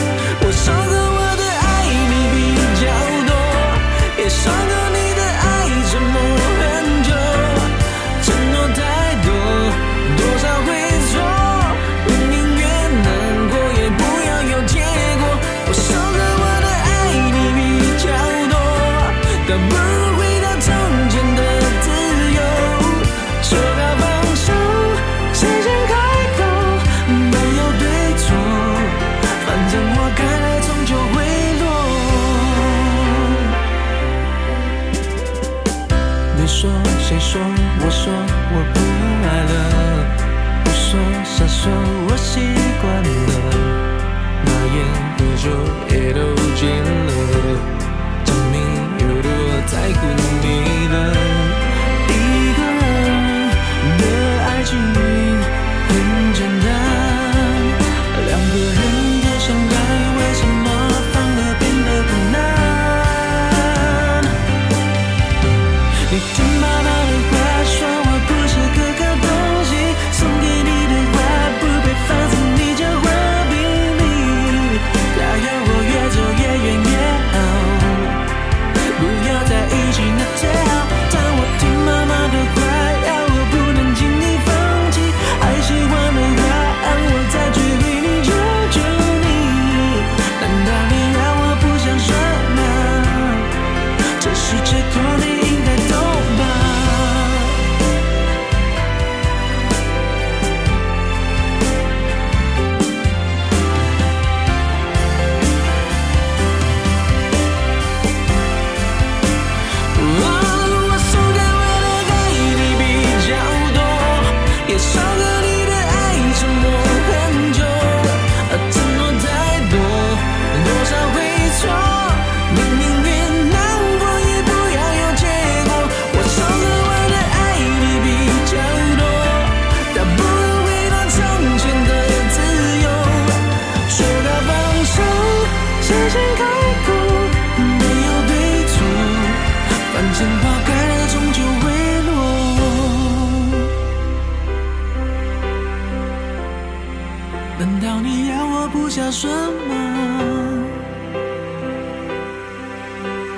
我说过我的爱你比较多，也说过你的爱沉默很久，承诺太多，多少会错，我宁愿难过也不要有结果。我说过我的爱你比较多，但不如回到从前的自由，说好放手，谁先开口，没有对错。反正我该来终究会落。你说谁说？我说我不爱了。我说瞎说，我习惯了。那烟和酒也都戒了，证滚你了，一个人的爱情很简单，两个人的相爱为什么反而变得更难？你听爸爸的话，说我不是个好东西。送给你的话不被放在你家花瓶里。他要我越走越远越好，不要在一起那最好。但我听妈妈的话，要我不能轻易放弃。爱喜欢的话，让我再去为你求求你。难道你要我不想说吗？这是借口，你应该懂吧？我送给我的爱你比较啊多，也少了你的爱沉默很久。承诺太多，多少会错，明明越难过也不要有结果。我送给我的爱你比较多，但不如回到从前的自由。说到放手，深深开口，没有对错，反正花开了终究会落。难道你要我不想说吗？